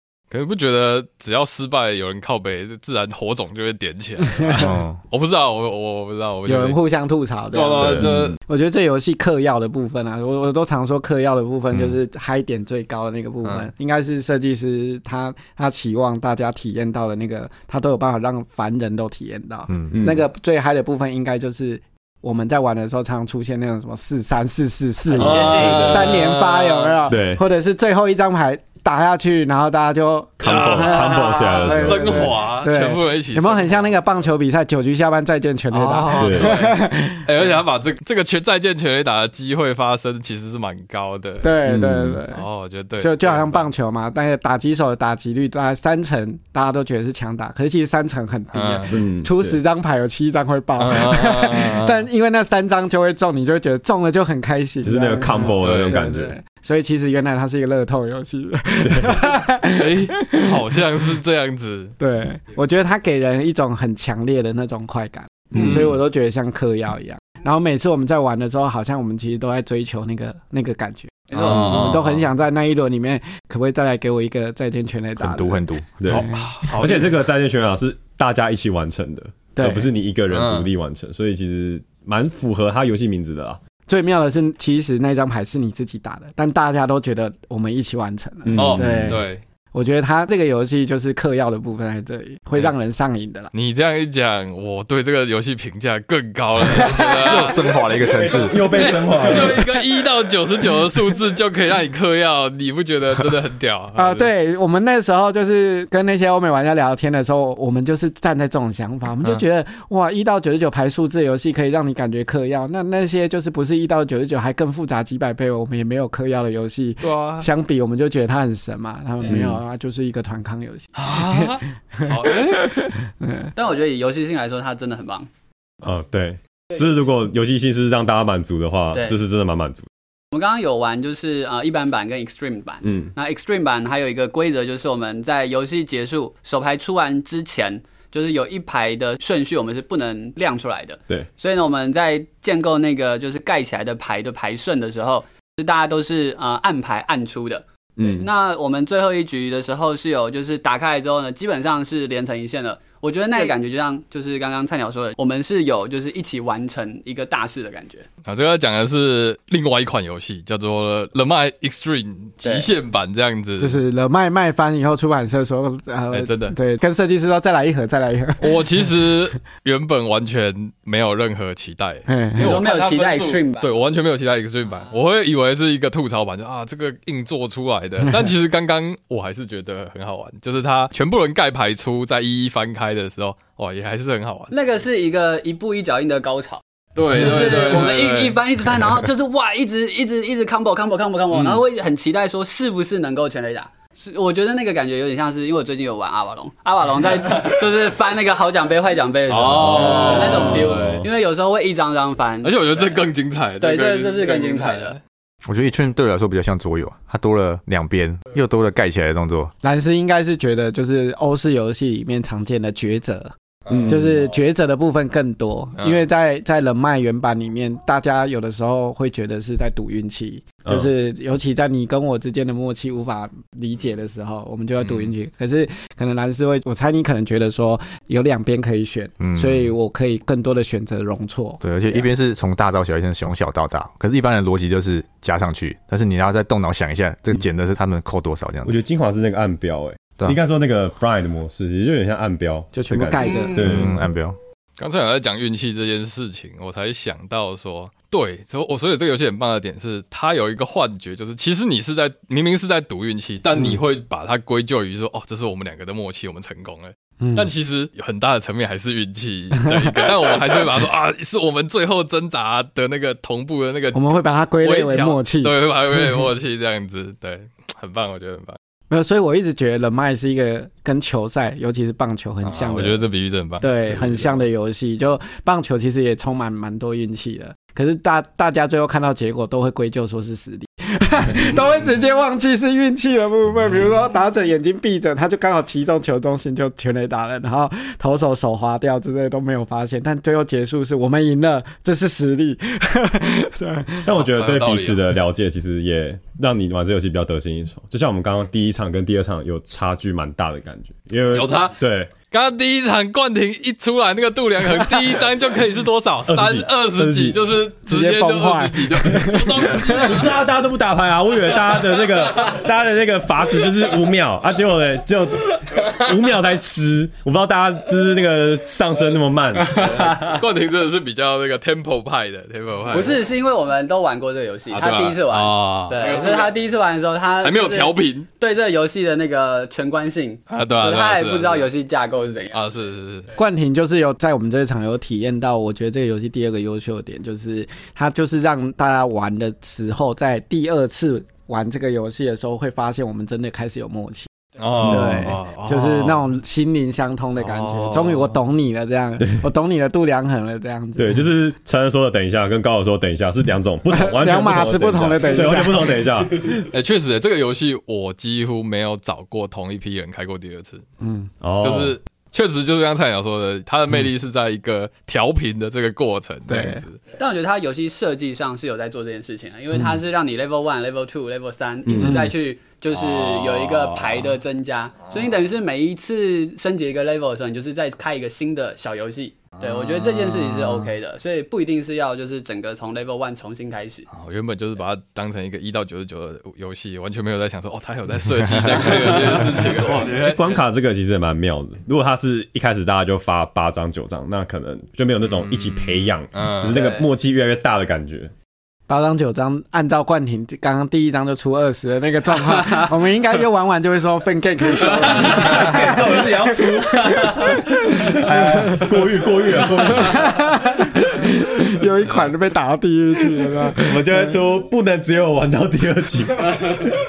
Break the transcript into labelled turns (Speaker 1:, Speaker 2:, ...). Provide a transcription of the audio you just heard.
Speaker 1: 可是不觉得只要失败有人靠北，自然火种就会点起来。
Speaker 2: 嗯，
Speaker 1: 我不知道，我我我不知道，我觉
Speaker 3: 有
Speaker 1: 得
Speaker 3: 人互相吐槽的。
Speaker 1: 对啊，就
Speaker 3: 我觉得这游戏嗑药的部分啊，我我都常说嗑药的部分就是嗨点最高的那个部分，
Speaker 1: 嗯
Speaker 3: 应该是设计师他他期望大家体验到的那个，他都有办法让凡人都体验到。
Speaker 2: 嗯，
Speaker 4: 嗯
Speaker 3: 那个最嗨的部分应该就是我们在玩的时候，常常出现那种什么四三四四四五
Speaker 5: 哦
Speaker 3: 三连发有没有？
Speaker 4: 对
Speaker 3: 或者是最后一张牌打下去，然后大家就
Speaker 4: combo
Speaker 3: 啊
Speaker 4: combo 起来了，
Speaker 3: 对
Speaker 4: 是
Speaker 1: 升
Speaker 4: 吧
Speaker 1: 华，
Speaker 3: 对
Speaker 1: 全部人一起
Speaker 3: 有
Speaker 1: 升
Speaker 3: 没
Speaker 1: 华，
Speaker 3: 有很像那个棒球比赛九局下半再见全垒打？
Speaker 5: 哦，
Speaker 4: 对，
Speaker 1: 哎、而且他把这这个全再见全垒打的机会发生，其实是蛮高的。，
Speaker 3: 对对
Speaker 4: 嗯
Speaker 3: 对对。
Speaker 1: 哦，我觉得对，
Speaker 3: 就就好像
Speaker 1: 对
Speaker 3: 棒球嘛，但是打击手的打击率大概三成，大家都觉得是强打，可是其实三成很低耶，
Speaker 4: 嗯
Speaker 3: 出十张牌有七张会
Speaker 1: 啊
Speaker 3: 爆，
Speaker 1: 嗯， 但
Speaker 3: 但因为那三张就会中，你就会觉得中了就很开心，
Speaker 4: 就是那个 combo 的那种
Speaker 3: 对
Speaker 4: 感。
Speaker 3: 对
Speaker 4: 觉。
Speaker 3: 对所以其实原来它是一个乐透游戏，
Speaker 1: 哎，好像是这样子。
Speaker 3: 对我觉得它给人一种很强烈的那种快感，
Speaker 1: 嗯
Speaker 3: 所以我都觉得像嗑药一样。然后每次我们在玩的时候，好像我们其实都在追求那个那个感觉，
Speaker 5: 没
Speaker 1: 哦
Speaker 5: 错，
Speaker 3: 我们都很想在那一轮里面，可不可以再来给我一个再见全垒打的？
Speaker 2: 很毒很毒，
Speaker 4: 对，
Speaker 1: 好
Speaker 4: 而且这个在线宣导是大家一起完成的，
Speaker 3: 对，嗯
Speaker 4: 而不是你一个人独立完成，所以其实蛮符合它游戏名字的啦。
Speaker 3: 最妙的是，其实那张牌是你自己打的，但大家都觉得我们一起完成了。
Speaker 4: 嗯
Speaker 1: 哦，
Speaker 3: 对
Speaker 1: 对，
Speaker 3: 我觉得它这个游戏就是嗑药的部分在这里，会让人上瘾的啦。
Speaker 1: 你这样一讲，我对这个游戏评价更高 了。我觉得
Speaker 2: 又升华了一个层次。
Speaker 4: 又被升华了。
Speaker 1: 就一个一到九十九的数字就可以让你嗑药，你不觉得真的很屌啊
Speaker 3: 啊、对我们那时候就是跟那些欧美玩家聊天的时候，我们就是站在这种想
Speaker 4: 嗯
Speaker 3: 法，我们就觉得、哇，一到九十九排数字游戏可以让你感觉嗑药，那那些就是不是一到九十九还更复杂几百倍，我们也没有嗑药的游戏。
Speaker 1: 对啊，
Speaker 3: 相比，我们就觉得它很神嘛，他们没
Speaker 4: 嗯
Speaker 3: 有啊，就是一个团康游戏。
Speaker 1: 啊，好，哎
Speaker 4: 嗯
Speaker 5: 但我觉得以游戏性来说，它真的很棒。
Speaker 4: 哦，对，就是如果游戏性是让大家满足的话，
Speaker 5: 对
Speaker 4: 这是真的蛮满足的。
Speaker 5: 我们刚刚有玩就是啊、呃一般版跟 Extreme 版，
Speaker 4: 嗯，
Speaker 5: 那 Extreme 版还有一个规则，就是我们在游戏结束手牌出完之前，就是有一排的顺序我们是不能亮出来的。
Speaker 4: 对，
Speaker 5: 所以呢，我们在建构那个就是盖起来的牌的牌顺的时候，是大家都是呃按牌按出的。
Speaker 4: 嗯，
Speaker 5: 那我们最后一局的时候是有，就是打开来之后呢，基本上是连成一线的。我觉得那个感觉就像就是刚刚菜鸟说的，我们是有就是一起完成一个大事的感觉。
Speaker 1: 啊，这个要讲的是另外一款游戏，叫做《The My Extreme 极限版》这样子。
Speaker 3: 就是了卖卖翻以后，出版社说，呃，
Speaker 1: 哎真的
Speaker 3: 对，跟设计师说再来一盒，再来一盒，
Speaker 1: 我其实原本完全没有任何期 待，
Speaker 3: 嗯
Speaker 1: 因为
Speaker 5: 我
Speaker 1: 我
Speaker 5: 没有
Speaker 1: 看它
Speaker 5: 期待
Speaker 1: 分数
Speaker 5: Extreme 版
Speaker 1: 对我完全没有期待 Extreme 版，
Speaker 5: 啊
Speaker 1: 我会以为是一个吐槽版，就啊这个硬做出来 的。但其实刚刚我还是觉得很好玩，就是它全部人盖牌出，在一一翻开的时候，哇，也还是很好玩。
Speaker 5: 那个是一个一步一脚印的高潮，
Speaker 1: 对，
Speaker 5: 就
Speaker 1: 对
Speaker 5: 是
Speaker 1: 对
Speaker 5: 我们一一
Speaker 1: 般
Speaker 5: 翻一直翻，然后就是哇，一直一直一直 combo combo combo
Speaker 1: 嗯
Speaker 5: combo，然后会很期待说是不是能够全垒打。是，我觉得那个感觉有点像是，因为我最近有玩阿瓦隆，阿 瓦隆在就是翻那个好奖杯、坏奖杯的时候，
Speaker 1: 哦
Speaker 5: 呃那种 feel，
Speaker 1: 对
Speaker 5: 因为有时候会一张张翻，
Speaker 1: 而且我觉得这更精彩，
Speaker 5: 对
Speaker 1: 个
Speaker 5: 这这是更精彩的。
Speaker 2: 我觉得一圈对我来说比较像桌游，它多了两边，又多了盖起来的动作。
Speaker 3: 蓝斯应该是觉得就是欧式游戏里面常见的抉择，
Speaker 4: 嗯
Speaker 3: 就是抉择的部分更多，
Speaker 1: 嗯
Speaker 3: 因为在在人脉原版里面，大家有的时候会觉得是在赌运气，
Speaker 4: 嗯
Speaker 3: 就是尤其在你跟我之间的默契无法理解的时候，我们就要赌运气。可是可能蓝斯会，我猜你可能觉得说有两边可以选，
Speaker 2: 嗯
Speaker 3: 所以我可以更多的选择容错。
Speaker 2: 对，而且一边是从大到小，一边是从小到大。可是，一般人逻辑就是加上去，但是你要再动脑想一下，这个减的是他们扣多少这样
Speaker 4: 我
Speaker 2: 子。
Speaker 4: 觉得精华是那个暗标，哎，
Speaker 2: 对啊
Speaker 4: 应该说那个 Brian 的模式，其实就有点像暗标的感觉，
Speaker 3: 就全部盖着，
Speaker 4: 对
Speaker 2: 嗯，按标。
Speaker 1: 刚才我在讲运气这件事情，我才想到说，对，所以我所以这个游戏很棒的点是，它有一个幻觉，就是其实你是在明明是在赌运气，但你会把它归咎于说，哦，这是我们两个的默契，我们成功了。
Speaker 3: 嗯
Speaker 1: 但其实有很大的层面还是运气的 一个，但我们还是会把它说啊，是我们最后挣扎的那个同步的那个
Speaker 3: 我们会把它归类为
Speaker 1: 微调
Speaker 3: 默契。
Speaker 1: 对，会把它归类为默契这样子，对，很棒，我觉得很棒。
Speaker 3: 没有，所以我一直觉得人脉是一个跟球赛，尤其是棒球很像
Speaker 1: 啊
Speaker 3: 的。
Speaker 1: 我觉得这比喻真的很棒。
Speaker 3: 对，很像的游戏。就棒球其实也充满蛮多运气的，可是大大家最后看到结果都会归咎说 是实力，都会直接忘记是运气的部分。比如说打者眼睛闭着，他就刚好击中球中心就全垒打了，然后投手手滑掉之类都没有发现，但最后结束是我们赢了，这是实力。对，
Speaker 4: 但我觉得
Speaker 1: 蛮有
Speaker 4: 对
Speaker 1: 道理啊
Speaker 4: 彼此的
Speaker 1: 的
Speaker 4: 了解，其实也让你玩这游戏比较得心应手。就像我们刚刚第一场跟第二场有差距蛮大的感觉，因为
Speaker 1: 有差
Speaker 4: 对
Speaker 1: 刚刚第一场冠廷一出来，那个度量衡第一张就可以是多少？三
Speaker 4: 二十几
Speaker 1: 二十
Speaker 4: 二十
Speaker 1: 几，
Speaker 4: 几
Speaker 1: 就是直
Speaker 3: 接
Speaker 1: 接就
Speaker 3: 崩
Speaker 1: 二
Speaker 3: 坏
Speaker 1: 十几，就什么东西啊？
Speaker 4: 我知道大家都不打牌啊，我以为大家的那个大家的那个法子就是五秒啊，结果呢就五秒才吃，我不知道大家就是那个上升那么慢，
Speaker 1: 啊冠廷真的是比较那个 tempo 派的 tempo 派的，
Speaker 5: 不是是因为我们都玩过这个游戏，
Speaker 1: 啊
Speaker 5: 他第一次玩，
Speaker 1: 啊
Speaker 5: 对，所以他第一次玩的时候，他
Speaker 1: 还没有
Speaker 5: 就是
Speaker 1: 调频
Speaker 5: 对这个游戏的那个全观性，
Speaker 1: 啊，对
Speaker 5: 就
Speaker 1: 啊，
Speaker 5: 是
Speaker 1: 对啊
Speaker 5: 他还
Speaker 1: 是啊
Speaker 5: 不知道
Speaker 1: 是啊
Speaker 5: 游戏架构是怎样。
Speaker 1: 啊，是是是，
Speaker 3: 冠廷就是有在我们这一场有体验到，我觉得这个游戏第二个优秀的点就是，它就是让大家玩的时候，在第二次玩这个游戏的时候，会发现我们真的开始有默契，
Speaker 1: 哦
Speaker 3: 对
Speaker 1: 哦
Speaker 3: 就是那种心灵相通的感
Speaker 1: 哦
Speaker 3: 觉。终于我懂你了，这样，我懂你的度量衡了，这样子。
Speaker 4: 对，就是成人说的等一下跟高手说等一下是两种不同，完全
Speaker 3: 两码子不同的等一下
Speaker 4: 对，完全不同等一下，
Speaker 1: 哎，确实，这个游戏我几乎没有找过同一批人开过第二次，
Speaker 3: 嗯，
Speaker 4: 哦，
Speaker 1: 就是。确实，就是像菜鸟说的，它的魅力是在一个调频的这个过程这样子。
Speaker 5: 但我觉得它游戏设计上是有在做这件事情啊，因为它是让你 level one、level two、level 三一直在去，就是有一个牌的增加，所以你等于是每一次升级一个 level 的时候，你就是再开一个新的小游戏，对，我觉得这件事情是 OK 的，所以不一定是要就是整个从 Level One 重新开始。
Speaker 1: 啊，我原本就是把它当成一个一到九十九的游戏，完全没有在想说哦，他有在设计在这个这件 事情。哦哇，原来
Speaker 4: 哎关卡这个其实也蛮妙的。如果他是一开始大家就发八张九张，那可能就没有那种一起培养，
Speaker 1: 嗯
Speaker 4: 只是那个
Speaker 5: 对
Speaker 4: 默契越来越大的感觉。
Speaker 3: 八张九张，按照冠廷刚刚第一张就出二十的那个状 况，我们应该越玩完就会说分 K 可以收了。
Speaker 4: 这种事也要出，哎 过誉过誉了，过誉
Speaker 3: 有一款就被打到地狱去了是吧。
Speaker 4: 我们就会出不能只有玩到第二集。